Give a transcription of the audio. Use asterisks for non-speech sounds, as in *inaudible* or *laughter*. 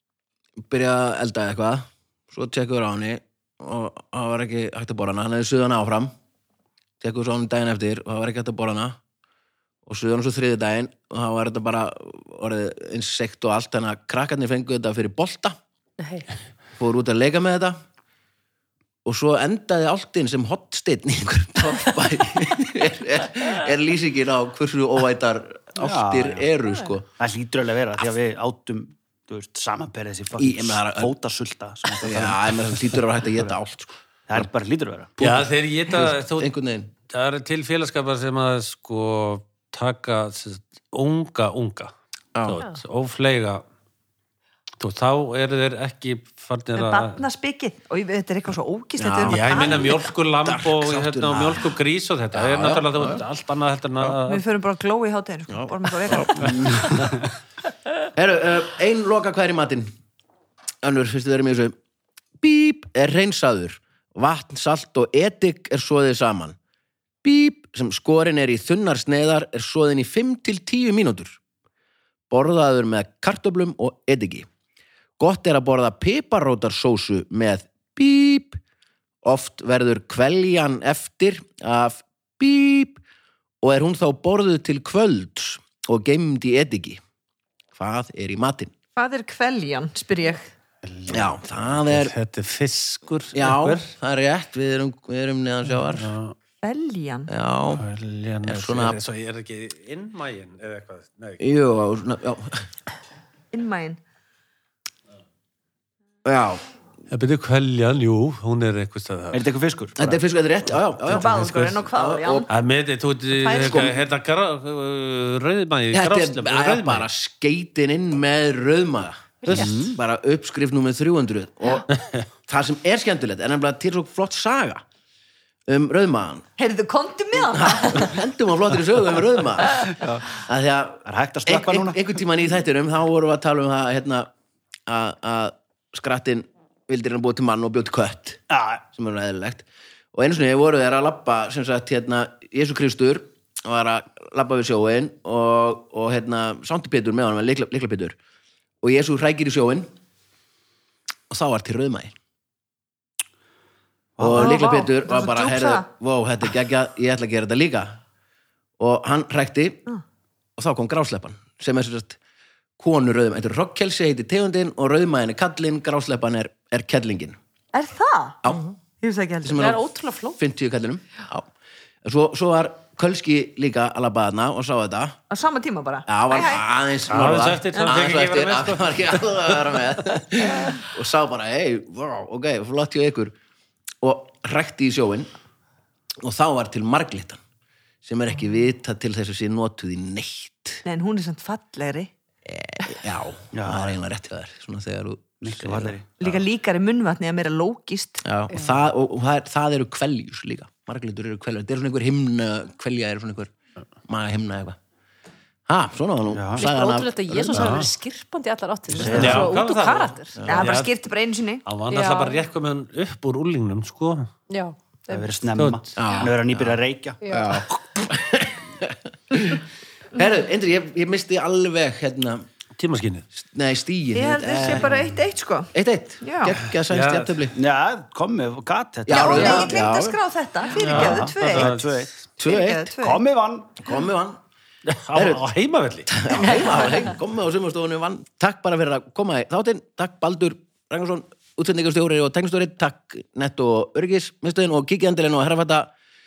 byrjaði að elda eitthvað svo tekkuður á henni og það var ekki hægt að borða hana, hann hefði suðan áfram tekkuður svo á henni daginn eftir og það var ekki hægt að borða hana og suðan svo þriði daginn og það var þetta bara orðið insekt og allt þannig að krakkarnir fengu þetta fyrir bolta Nei, fór út að leika með þetta og svo endaði áltin sem hotsteinn í einhverjum toppbæ *laughs* er, er, er lýsingin á hversu óvætar áltir Já, eru sko Það hlýtur alveg að vera því að við átum þú veist, samanberið þessi Í- ég meina, það fucking er- fótasulta sem þetta já, er. en það hlýtur að vera hægt að geta ált sko. Það er bara hlýtur að vera Já, þeir geta, þú, einhvern veginn það eru til félagskapar sem að sko taka sem sagt, unga, unga þú veit, ófleiga þú, þá eru þeir ekki farnir að barnaspikið og ég- þetta er eitthvað svo ógíslegt Já. við erum að Já, ég tala meina um mjölkulamb og, Dark þáttur, hérna, og já. mjölkugrís og þetta, það er já, náttúrulega þú veit, allt annað heldur en þetta. að við förum bara að glói í hátæðinu sko, borðum eitthvað vegan. Heru, uh, ein loka hver í matinn annur, fyrstu verið mér þessu bíp er reynsaður vatn, salt og etik er svoðið saman bíp sem skorinn er í þunnar sneiðar er svoðin í 5-10 mínútur borðaður með kartöblum og etiki gott er að borða piparótarsósu með bíp oft verður kveljan eftir af bíp og er hún þá borðuð til kvölds og geimd í etiki hvað er í matinn? hvað er kveljan, spyr ég Já, það er þetta er fiskur Já, einhver. það er rétt, við erum, við erum neðan sjáar Já, kveljan, Veljan, Er svona- svo ég er ekki innmægin eða eitthvað, nei jú, svona, já innmægin Já, Það byrju kveljan, jú, hún er eitthvað stað Er þetta eitthvað fiskur? þetta er fyrst þetta er sko- rétt, já, já, já, já. báðungurinn og kveljan Það með þetta, þú Fær veit, sko- hérna eh, rauðmæði, Þetta gráslefur, er að bara rauðmæði. skeitin inn með rauðmaða Upp- bara uppskrif númer 300 *laughs* og það sem er skemmtilegt er nefnilega til svo flott saga um rauðmaðan heyrðu, komdu með *laughs* hann hendum að flottir í sögu um rauðmaðan að því að Er hægt að slökkva núna? einhvern tíman í þættinum þá vorum við að tala um það hérna, að, að skrattin vildir hann búið til mann og bjóð til kött Já, sem er eðlilegt og einu sinni voru þeir að labba sem sagt hérna Jésu Kristur var að labba við sjóin og, og hérna Sándi Pétur með honum líkla, líkla Pétur og Jésu hrækir í sjóin og þá var til rauðmæði og Vá, líkla vá, Pétur það er var svo bara djúp heyrðu, saga." vó, þetta er geggja, ég ætla að gera þetta líka og hann hrækti Ah. og þá kom grásleppan sem er sem sagt konu rauðmæði, þetta er rokkkelsi heiti tegundin og rauðmæðin er kallinn, grásleppan er, er kellingin er það? Já. ég veist ekki heldur sem það er er á ótrúlega flók. 50 kallinum Já. En svo, svo var Kölski líka að labba þarna og sá þetta á sama tíma bara Já, var aðeins Aðeins norðar. eftir, hann aðeins fékk eftir, ekki vera með, sko. hann var ekki alveg að vera *laughs* með og sá bara, hei, wow, ok, flott hjá ykkur og rekti í sjóin og þá var til marglitan sem er ekki vita til þess að sé notuð í neitt Nei, en hún er samt fallegri já, það er eiginlega rétt hjá þér svona þegar þú miklu valleri líka líkari munnvatni að meira lógist Já, og, það, og, og það, er, það eru kveljus líka marglitur eru kveljur, þetta er svona einhver himna kvelja er svona einhver maga himna eitthvað ha, svona var nú Já. Það sagði er hann ótrúlegt að Jésús hafa verið skirpandi í allar áttir Það er Já, svo hvað út var úr það? karakter Já, það bara Já. skipti bara einu sinni Það var Já. náttúrulega bara rétt komið hann upp úr úlingnum, sko. Já, það em, verið snemma, Stótt. það verið að nýbyrja að reykja herru, Indri, ég, ég misti alveg hérna, Tímaskinnið. nei, stíin Ég held þessi bara eitt eitt sko eitt eitt, Já. geggja sænst Já. jættöfli já, komið, gat þetta Já, og já, ég glemt að já. skrá þetta, fyrirgeðu, tvö þetta eitt var- 2-1 Fyrirgefðu, 2-1, tvö eitt. komið vann komu hann Á, á heimavelli. Já, heima, heim, komu á sumastofunni vann takk bara fyrir að koma í þáttinn takk Baldur Rangarsson, útsendingastjóri og teknistjóri, takk Netto og Örgismiðstöðin og kikið endilinn og herrafata